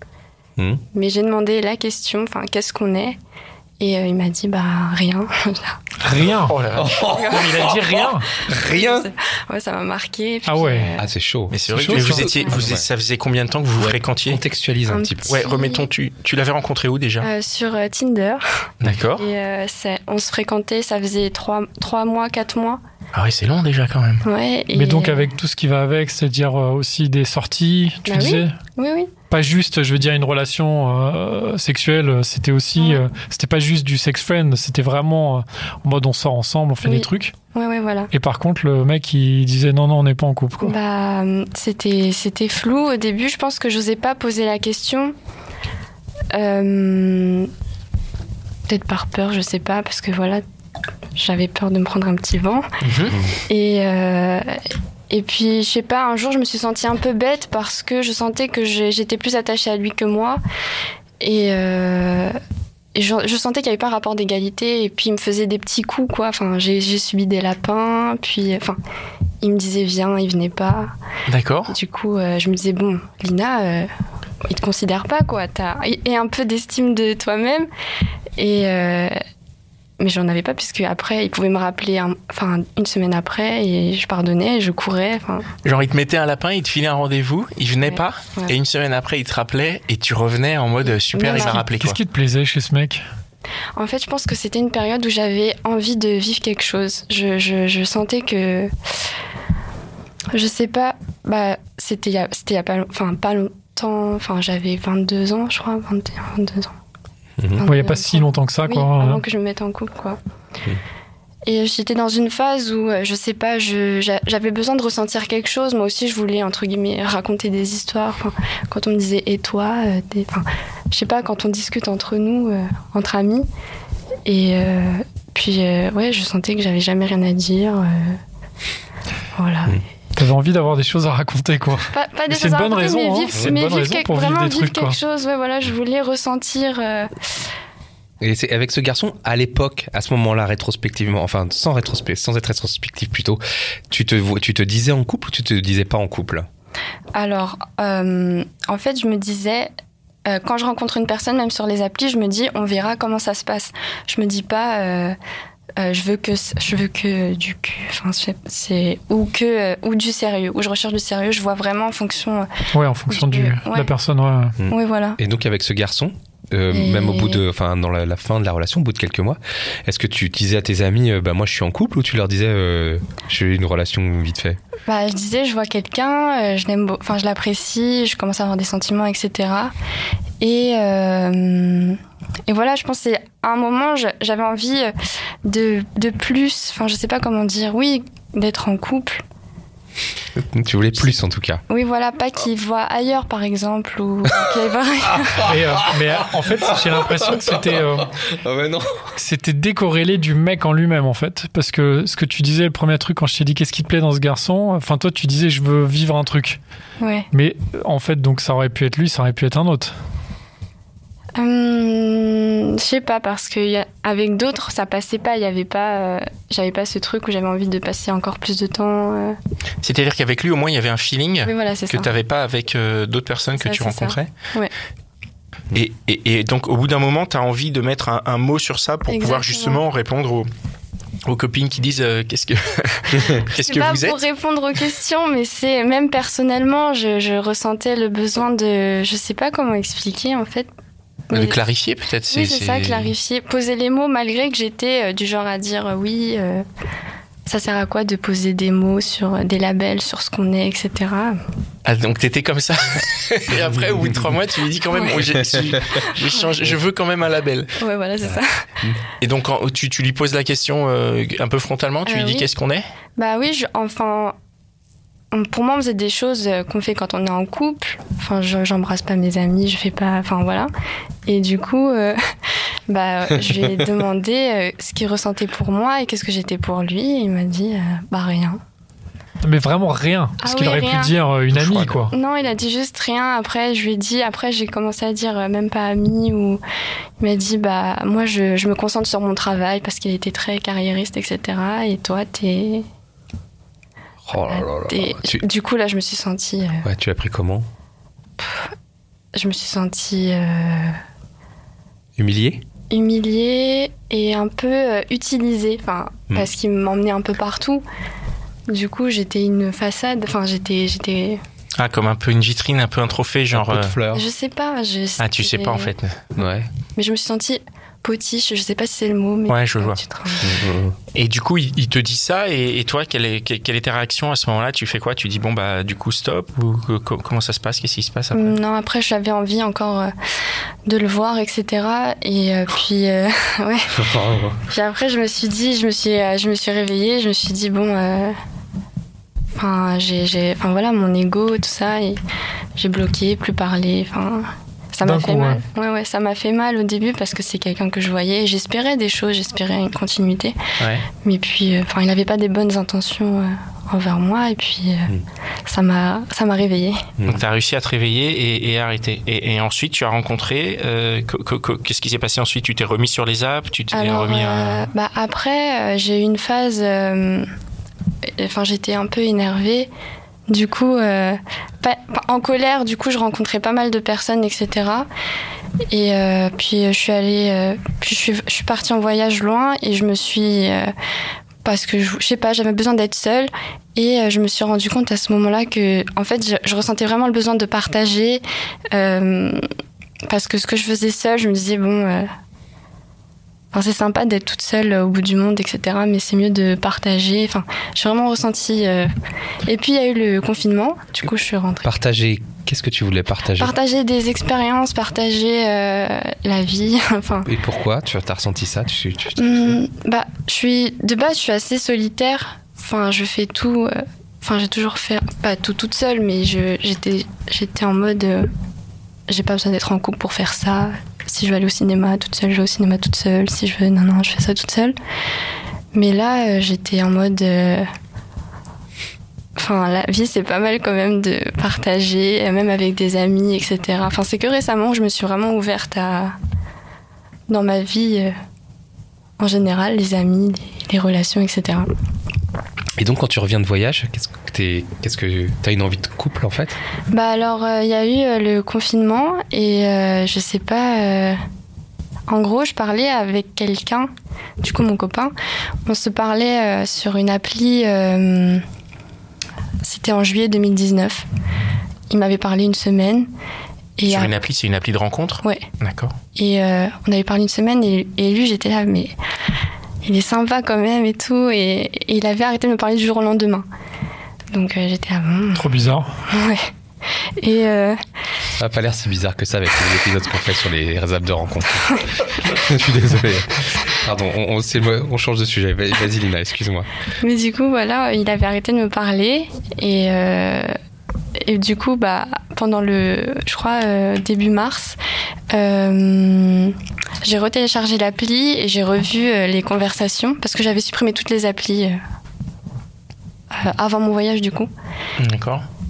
Mhm. Mais j'ai demandé la question, enfin, qu'est-ce qu'on est Et euh, il m'a dit, bah, rien. Rien. Oh. Non, mais il a dit rien. Rien ouais, ça m'a marqué. Puis, Ah ouais. Ah c'est chaud. Mais c'est vrai chaud, que vous ça. étiez, vous, Ouais. ça faisait combien de temps que vous vous fréquentiez Contextualise un Un petit peu. Ouais, remettons, tu, tu l'avais rencontré où déjà euh, sur euh, Tinder. Oh. D'accord. Et euh, c'est- on se fréquentait, ça faisait trois, trois mois, quatre mois. Ah oui, c'est long déjà quand même. Ouais, et- euh, Mais donc avec tout ce qui va avec, c'est-à-dire euh, aussi des sorties, tu Bah oui. disais Oui, oui. Pas juste, je veux dire, une relation euh, sexuelle, c'était aussi... Ouais. euh, c'était pas juste du sex friend, c'était vraiment euh, en mode on sort ensemble, on fait Oui. des trucs. Ouais, ouais, voilà. Et par contre, le mec, il disait non, non, on n'est pas en couple, quoi. Bah, hum, c'était c'était flou au début. Je pense que je n'osais pas poser la question. Euh, Peut-être par peur, je sais pas, parce que voilà, j'avais peur de me prendre un petit vent. Et euh, et puis je sais pas, un jour je me suis sentie un peu bête parce que je sentais que j'ai- j'étais plus attachée à lui que moi. Et euh, et je, je sentais qu'il n'y avait pas rapport d'égalité et puis il me faisait des petits coups quoi. Enfin, j'ai j'ai subi des lapins, puis enfin il me disait viens, il venait pas. D'accord. Du coup, euh, je me disais bon, Lina, euh, il te considère pas quoi. T'as et, et un peu d'estime de toi-même. Et euh, mais j'en avais pas puisque après il pouvait me rappeler un- enfin une semaine après et je pardonnais, et je courais. Enfin Genre, il te mettait un lapin, il te filait un rendez-vous, il venait Ouais. pas, Ouais. et une semaine après, il te rappelait, et tu revenais en mode euh, super, Non, il m'a non. rappelé quoi. Qu'est-ce qui te plaisait chez ce mec en fait, je pense que c'était une période où j'avais envie de vivre quelque chose. Je, je- je sentais que je sais pas. Bah c'était il y a c'était il y a pas long- enfin pas longtemps. Enfin j'avais 22 ans, je crois, 21, 22 ans. Mhm. Ouais, Il n'y a pas si longtemps que ça, Ah, bah, Oui, ah, quoi. hein. avant que je me mette en couple, quoi. Et euh, j'étais dans une phase où, euh, je sais pas, je- j'a- j'avais besoin de ressentir quelque chose. Moi aussi, je voulais, entre guillemets, raconter des histoires. Enfin, quand on me disait « et toi euh, t'es- enfin, Je sais pas, quand on discute entre nous, euh, entre amis. Et euh, puis, euh, ouais, je sentais que j'avais jamais rien à dire. euh, voilà. T'avais envie d'avoir des choses à raconter, quoi. Pas, pas Mais des c'est choses une à bonne raconter, raison, mais hein. vivre, C'est une mais bonne vivre raison quelque- pour vivre vraiment des vivre trucs, quelque quoi. chose. Ouais, voilà, je voulais ressentir... euh, Et c'est avec ce garçon, à l'époque, à ce moment-là, rétrospectivement, enfin, sans rétrospect, sans être rétrospectif plutôt, tu te, vois- tu te disais en couple ou tu te disais pas en couple Alors, euh, en fait, je me disais, euh, quand je rencontre une personne, même sur les applis, je me dis, on verra comment ça se passe. Je me dis pas, euh, euh, je veux que, c- je veux que du cul, enfin, c'est- c'est ou que euh, ou du sérieux, ou je recherche du sérieux. Je vois vraiment en fonction. Ouais, en fonction du, euh, Ouais. de la personne, ouais. Oui, voilà. Et donc, avec ce garçon, euh, Et- même au bout de, enfin, dans la, la fin de la relation, au bout de quelques mois, est-ce que tu disais à tes amis, euh, bah, moi, je suis en couple ou tu leur disais, euh, j'ai une relation vite fait Bah, je disais, je vois quelqu'un, euh, je l'aime, beau- enfin, je l'apprécie, je commence à avoir des sentiments, etc. Et, euh, et voilà, je pense que c'est à un moment, je- j'avais envie euh, de, de plus, enfin, je sais pas comment dire, oui, d'être en couple. Tu voulais plus, en tout cas. Oui, voilà, pas qu'il voit ailleurs, par exemple, ou qu'il voit Et, euh, mais euh, en fait, j'ai l'impression que c'était euh, Ah, bah non que c'était décorrélé du mec en lui-même, en fait. Parce que ce que tu disais, le premier truc, quand je t'ai dit qu'est-ce qui te plaît dans ce garçon, enfin, toi, tu disais je veux vivre un truc. Ouais. Mais euh, en fait, donc, ça aurait pu être lui, ça aurait pu être un autre. Hum, je sais pas, parce que y a- avec d'autres, ça passait pas, il y avait pas, euh, j'avais pas ce truc où j'avais envie de passer encore plus de temps. euh. C'est-à-dire qu'avec lui, au moins, il y avait un feeling Oui, voilà, c'est que ça. tu n'avais pas avec euh, d'autres personnes que Ça, tu c'est ça. rencontrais. Ouais. Et, et- et donc, au bout d'un moment, tu as envie de mettre un, un mot sur ça pour pouvoir Exactement. justement répondre aux, aux copines qui disent euh, qu'est-ce que, qu'est-ce C'est que pas vous pour êtes. répondre aux questions, mais c'est même personnellement, je, je ressentais le besoin de, je sais pas comment expliquer en fait. De Mais- Euh, clarifier peut-être. oui, c'est ça, clarifier, poser les mots malgré que j'étais euh, du genre à dire euh, oui. euh, ça sert à quoi de poser des mots sur euh, des labels, sur ce qu'on est, etc. Ah, donc t'étais comme ça. Et après, au bout de trois mois, tu lui dis quand même, oh, j'ai- j'ai- j'ai changé, je veux quand même un label. Ouais, voilà, Euh, c'est ça. Et donc, en- tu, tu lui poses la question euh, un peu frontalement, tu Ah lui dis oui. qu'est-ce qu'on est Bah oui, je- enfin, on- pour moi, on faisait des choses euh, qu'on fait quand on est en couple. Enfin, je- j'embrasse pas mes amis, je fais pas. Enfin, voilà. Et du coup, euh, bah, euh, je lui ai demandé euh, ce qu'il ressentait pour moi et qu'est-ce que j'étais pour lui. Et il m'a dit, euh, bah rien. Mais vraiment rien. Ah Parce qu'il oui, aurait rien. pu dire euh, une Je crois, amie, quoi. Non, il a dit juste rien. Après, je lui ai dit, après, j'ai commencé à dire euh, même pas ami ou. Il m'a dit, bah, moi, je, je me concentre sur mon travail parce qu'il était très carriériste, etc. Et toi, t'es. Oh là là là. t'es- Tu, Du coup, là, je me suis sentie. euh, ouais, tu l'as pris comment je me suis sentie euh, Humilié humiliée et un peu euh, utilisée, enfin, Hmm. Mm. parce qu'il m'emmenait un peu partout. Du coup, j'étais une façade, enfin, j'étais, j'étais, Ah, comme un peu une vitrine, un peu un trophée, genre. Un pot euh, de fleurs. je sais pas, je, Ah, tu sais pas en fait. Ouais. Mais je me suis sentie potiche, je sais pas si c'est le mot, mais Ouais, je quand vois. tu te rends- Et du coup, il, il te dit ça, et, et toi, quelle est, quelle quelle est ta réaction à ce moment-là Tu fais quoi Tu dis, bon, bah, du coup, stop Ou que- co- comment ça se passe Qu'est-ce qui se passe après Mm, Non, après j'avais envie encore euh, de le voir, etc. Et euh, puis, euh, ouais. puis après je me suis dit, je me suis, euh, je me suis réveillée, je me suis dit bon, euh, enfin j'ai, j'ai, enfin voilà mon ego, tout ça, et j'ai bloqué, plus parlé, enfin. Ça m'a D'un fait coup, mal. Ouais, ouais, ça m'a fait mal au début parce que c'est quelqu'un que je voyais. et J'espérais des choses, j'espérais une continuité. Ouais. Mais puis, euh, enfin, il n'avait pas des bonnes intentions euh, envers moi. Et puis, euh, ça m'a, ça m'a réveillée. Donc, tu as réussi à te réveiller et, et à arrêter. Et, et ensuite, tu as rencontré. euh, co- co- co- Qu'est-ce qui s'est passé ensuite Tu t'es remis sur les apps Tu t'es Alors, remis à. euh, bah, après, euh, j'ai eu une phase. euh, Enfin, j'étais un peu énervée. Du coup, euh, pas- pas- en colère, du coup, je rencontrais pas mal de personnes, etc. Et euh, puis, euh, je suis allée. euh, puis, je suis, je suis partie en voyage loin et je me suis. euh, parce que je, je sais pas, j'avais besoin d'être seule. Et euh, je me suis rendu compte à ce moment-là que, en fait, je, je ressentais vraiment le besoin de partager. euh, parce que ce que je faisais seule, je me disais, bon. euh, Enfin, c'est sympa d'être toute seule euh, au bout du monde, etc. Mais c'est mieux de partager. Enfin, j'ai vraiment ressenti. euh, Et puis il y a eu le confinement. Du coup, je suis rentrée. Partager Qu'est-ce que tu voulais partager Partager des expériences, partager euh, la vie, enfin. Et pourquoi Tu as ressenti ça tu, tu- Hum, bah, je suis de base, je suis assez solitaire. Enfin, je fais tout. euh, Enfin, j'ai toujours fait pas tout toute seule, mais je j'étais j'étais en mode. euh, j'ai pas besoin d'être en couple pour faire ça. Si je veux aller au cinéma toute seule, je vais au cinéma toute seule. Si je veux, non non, je fais ça toute seule. Mais là, euh, j'étais en mode. euh, Enfin, la vie, c'est pas mal quand même de partager, euh, même avec des amis, etc. Enfin, c'est que récemment où je me suis vraiment ouverte à. dans ma vie. euh, en général, les amis, les, les relations, etc. Et donc, quand tu reviens de voyage, qu'est-ce que t'es, qu'est-ce que t'as une envie de couple en fait Bah alors, euh, il y a eu euh, le confinement et euh, je sais pas. euh, en gros, je parlais avec quelqu'un, du coup mon copain. On se parlait euh, sur une appli. euh, C'était en juillet 2019. Il m'avait parlé une semaine. Et Sur à- une appli, c'est une appli de rencontre Ouais. D'accord. Et euh, on avait parlé une semaine et, et lui, j'étais là, mais il est sympa quand même et tout. Et, et il avait arrêté de me parler du jour au lendemain. Donc euh, j'étais à bon. Trop bizarre. Ouais. Et euh, Ça a Ah, pas l'air si bizarre que ça avec les épisodes qu'on fait sur les apps de rencontre. Je suis désolé. Pardon, on, on, c'est moi- on change de sujet. Vas- Vas-y Lina, excuse-moi. mais du coup, voilà, il avait arrêté de me parler. Et, euh, et du coup, bah, pendant le, je crois, euh, début mars, euh, j'ai retéléchargé l'appli et j'ai revu euh, les conversations parce que j'avais supprimé toutes les applis euh, euh, avant mon voyage, du coup. D'accord.